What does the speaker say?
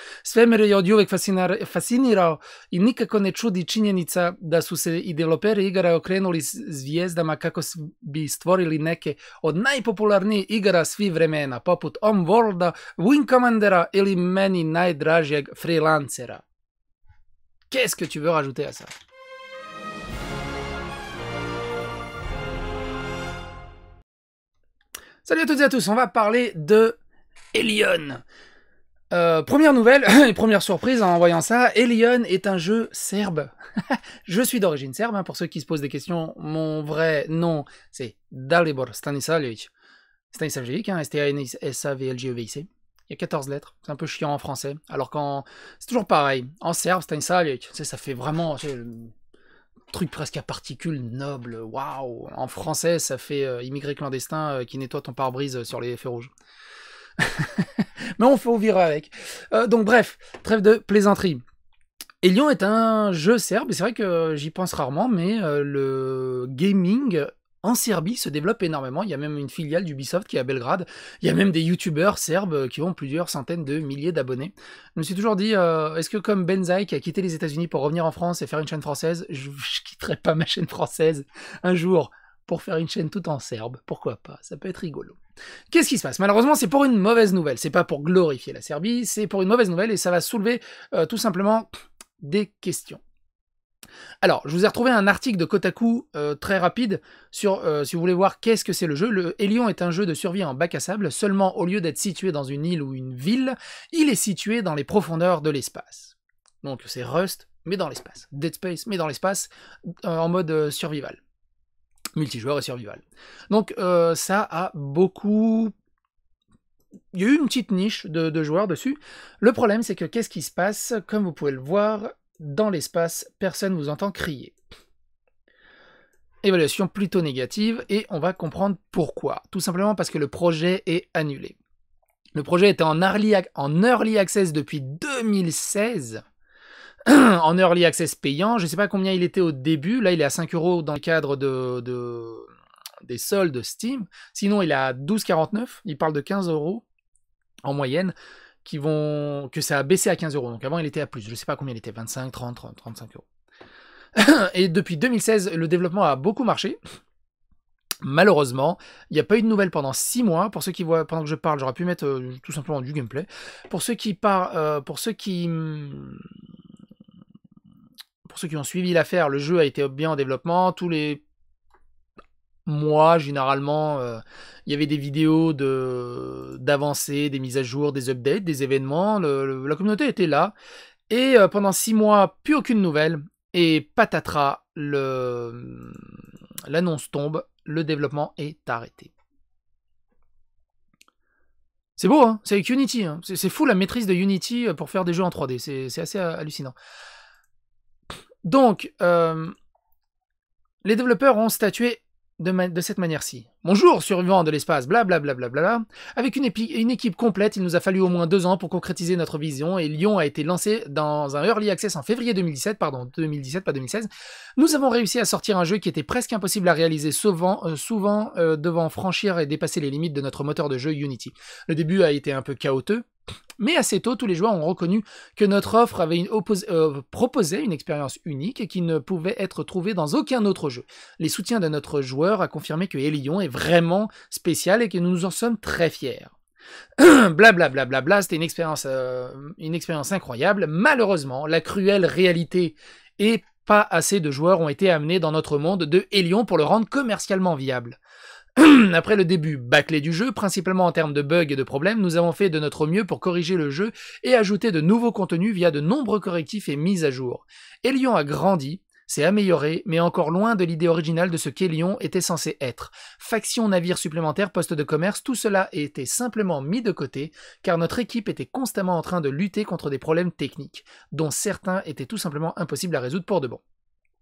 Svemir je od uvijek fascinirao i nikako ne čudi činjenica da su se i developeri igara okrenuli zvijezdama kako bi stvorili neke od najpopularnijih igara svih vremena, poput On Worlda, Wing Commandera ili meni najdražijeg freelancera. Qu'est-ce que tu veux rajouter à ça Salut à toutes et à tous, on va parler de Elion. Euh, première nouvelle et première surprise en voyant ça, Elion est un jeu serbe. je suis d'origine serbe, hein, pour ceux qui se posent des questions. Mon vrai nom, c'est Dalibor Stanislavljevic. Stanislavljevic, hein, S-T-A-N-S-A-V-L-G-E-V-I-C. Il y a 14 lettres, c'est un peu chiant en français. Alors qu'en... C'est toujours pareil. En serbe, Stanislavljevic, ça fait vraiment... Truc presque à particules nobles, waouh En français, ça fait euh, immigré clandestin euh, qui nettoie ton pare-brise sur les feux rouges. Mais on faut vivre avec. Euh, donc bref, trêve de plaisanterie. Elion est un jeu serbe, c'est vrai que j'y pense rarement, mais euh, le gaming en Serbie se développe énormément. Il y a même une filiale d'Ubisoft qui est à Belgrade. Il y a même des youtubeurs serbes qui ont plusieurs centaines de milliers d'abonnés. Je me suis toujours dit, euh, est-ce que comme Benzaï qui a quitté les États-Unis pour revenir en France et faire une chaîne française, je, je quitterai pas ma chaîne française un jour? Pour faire une chaîne tout en serbe Pourquoi pas Ça peut être rigolo. Qu'est-ce qui se passe? Malheureusement, c'est pour une mauvaise nouvelle. C'est pas pour glorifier la Serbie, c'est pour une mauvaise nouvelle et ça va soulever euh, tout simplement des questions. Alors, je vous ai retrouvé un article de Kotaku euh, très rapide sur, euh, si vous voulez voir qu'est-ce que c'est le jeu. Le Hélion est un jeu de survie en bac à sable, seulement au lieu d'être situé dans une île ou une ville, il est situé dans les profondeurs de l'espace. Donc c'est Rust, mais dans l'espace. Dead Space, mais dans l'espace, en mode survival multijoueur et survival. Donc euh, ça a beaucoup... Il y a eu une petite niche de, joueurs dessus. Le problème c'est que qu'est-ce qui se passe? Comme vous pouvez le voir, dans l'espace, personne ne vous entend crier. Évaluation plutôt négative et on va comprendre pourquoi. Tout simplement parce que le projet est annulé. Le projet était en early, en early access depuis 2016 en early access payant. Je ne sais pas combien il était au début. Là, il est à 5 euros dans le cadre de, des soldes Steam. Sinon, il est à 12,49. Il parle de 15 euros en moyenne. Qui vont, que ça a baissé à 15 euros. Donc avant, il était à plus. Je ne sais pas combien il était 25, 30, 30 35 euros. Et depuis 2016, le développement a beaucoup marché. Malheureusement, il n'y a pas eu de nouvelles pendant 6 mois. Pour ceux qui voient, pendant que je parle, j'aurais pu mettre euh, tout simplement du gameplay. Pour ceux qui euh, pour ceux qui pour ceux qui ont suivi l'affaire, le jeu a été bien en développement. Tous les mois, généralement, euh, il y avait des vidéos d'avancées, des mises à jour, des updates, des événements. la communauté était là. Et euh, pendant six mois, plus aucune nouvelle. Et patatras, l'annonce tombe, le développement est arrêté. C'est beau, hein c'est avec Unity. Hein c'est fou la maîtrise de Unity pour faire des jeux en 3D. C'est assez hallucinant. Donc, euh, les développeurs ont statué de, cette manière-ci. Bonjour, survivants de l'espace, blablabla. Bla, bla, bla, Avec une, équipe complète, il nous a fallu au moins deux ans pour concrétiser notre vision et Lyon a été lancé dans un early access en février 2017, pardon, 2017, pas 2016. Nous avons réussi à sortir un jeu qui était presque impossible à réaliser, souvent, euh, euh, devant franchir et dépasser les limites de notre moteur de jeu Unity. Le début a été un peu chaotique, mais assez tôt, tous les joueurs ont reconnu que notre offre avait euh, proposait une expérience unique et qui ne pouvait être trouvée dans aucun autre jeu. Les soutiens de notre joueur a confirmé que Elion est vraiment spécial et que nous en sommes très fiers. Blablabla, bla, bla, bla, c'était une expérience, euh, une expérience incroyable. Malheureusement, la cruelle réalité et pas assez de joueurs ont été amenés dans notre monde de Elion pour le rendre commercialement viable. Après le début bâclé du jeu, principalement en termes de bugs et de problèmes, nous avons fait de notre mieux pour corriger le jeu et ajouter de nouveaux contenus via de nombreux correctifs et mises à jour. Elion a grandi, s'est amélioré, mais encore loin de l'idée originale de ce qu'Elion était censé être. Faction, navire supplémentaire, poste de commerce, tout cela était simplement mis de côté, car notre équipe était constamment en train de lutter contre des problèmes techniques, dont certains étaient tout simplement impossibles à résoudre pour de bon.